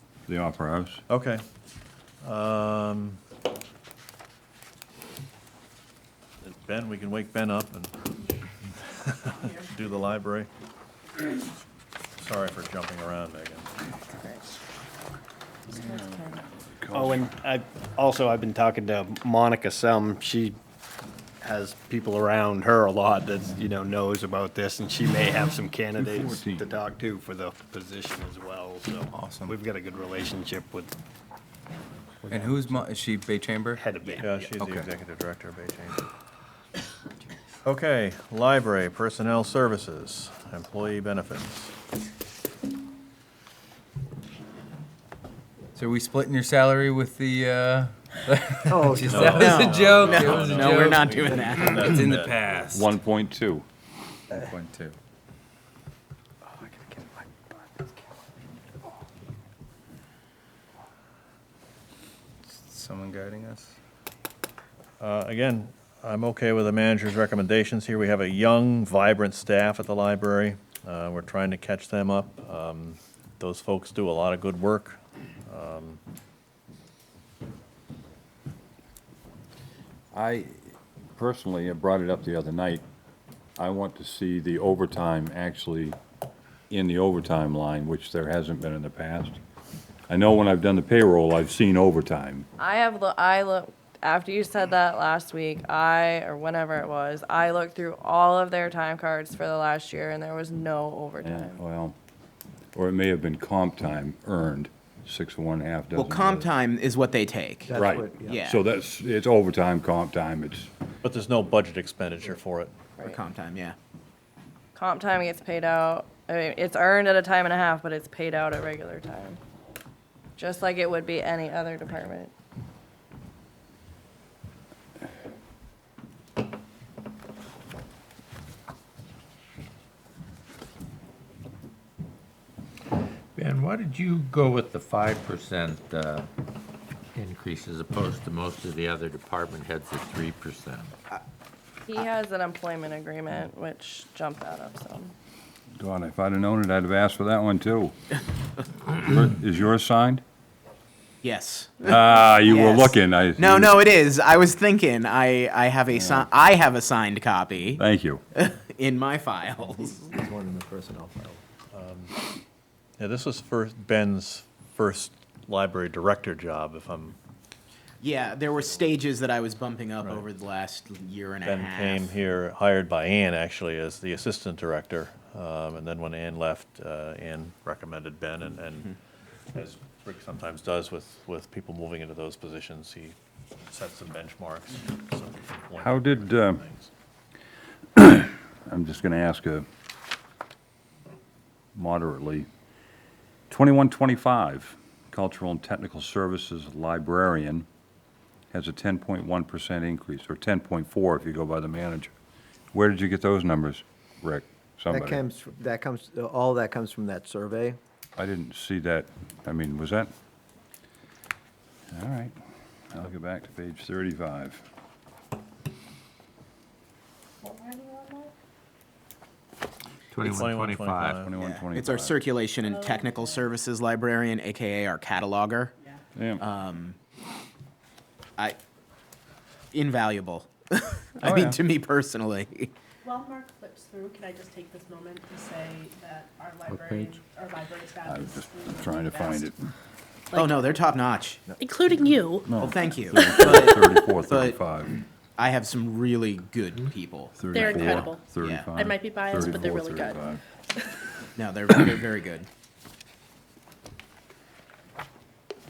the Opera House. Okay. Um, Ben, we can wake Ben up and do the library. Sorry for jumping around, Megan. Oh, and I, also, I've been talking to Monica some, she has people around her a lot that, you know, knows about this, and she may have some candidates 214. to talk to for the position as well, so. Awesome. We've got a good relationship with And who's, Mo- is she Bay Chamber? head of Bay. Yeah, she's the Okay. executive director of Bay Chamber. Okay, library, personnel services, employee benefits. So are we splitting your salary with the, uh? That Oh, was no. a joke. It was a No, we're joke. not doing that. It's in the 1.2. past. One point two. Someone guiding us? Uh, Again, I'm okay with the manager's recommendations here. We have a young, vibrant staff at the library. Uh, We're trying to catch them up. Um, Those folks do a lot of good work. I personally, I brought it up the other night, I want to see the overtime actually in the overtime line, which there hasn't been in the past. I know when I've done the payroll, I've seen overtime. I have, lo- I look, after you said that last week, I, or whenever it was, I looked through all of their time cards for the last year and there was no Yeah, overtime. well, or it may have been comp time earned, six and one half dozen. Well, comp days. time is what they take. That's Right. what- yeah. Yeah. So that's, it's overtime, comp time, it's, But there's no budget expenditure for it. For comp time, yeah. Comp time gets paid out, I mean, it's earned at a time and a half, but it's paid out at regular time. Just like it would be any other department. Ben, why did you go with the five percent uh, increase as opposed to most of the other department heads at three percent? He has an employment agreement, which jumped out of some. God, if I'd have known it, I'd have asked for that one too. Your- Is yours signed? Yes. Ah, you were Yes. looking, I. No, no, it is. I was thinking. I I have a si- I have a signed copy Thank you. in my files. It's one in the personnel file. Yeah, this was first, Ben's first library director job, if I'm, Yeah, there were stages that I was bumping up over the last year and a Ben half. came here, hired by Ann actually as the assistant director. Um, And then when Ann left, uh, Ann recommended Ben and, and as Rick sometimes does with, with people moving into those positions, he sets some benchmarks. some point- How did, uh, I'm just gonna ask a moderately, twenty-one twenty-five, cultural and technical services librarian has a ten point one percent increase, or ten point four if you go by the manager. Where did you get those numbers, Rick? That Somebody? comes, that comes, all that comes from that survey. I didn't see that, I mean, was that? All right, I'll go back to page thirty-five. Twenty-one, 25. twenty-five. Twenty-one Yeah. twenty-five. It's our circulation and technical services librarian, aka our cataloger. Uh, Yeah, I invaluable. I Oh, mean, yeah. to me personally. While Mark flips through, can I just take this moment to say that our library, page? our library staff I is. was just really trying to the find best. it. oh no, they're top notch. Including you. Well, thank you. but 34, 35, I have some really good people. 34, incredible. 35, I might be biased, but they're 34, really good. 35. No, they're they're very good.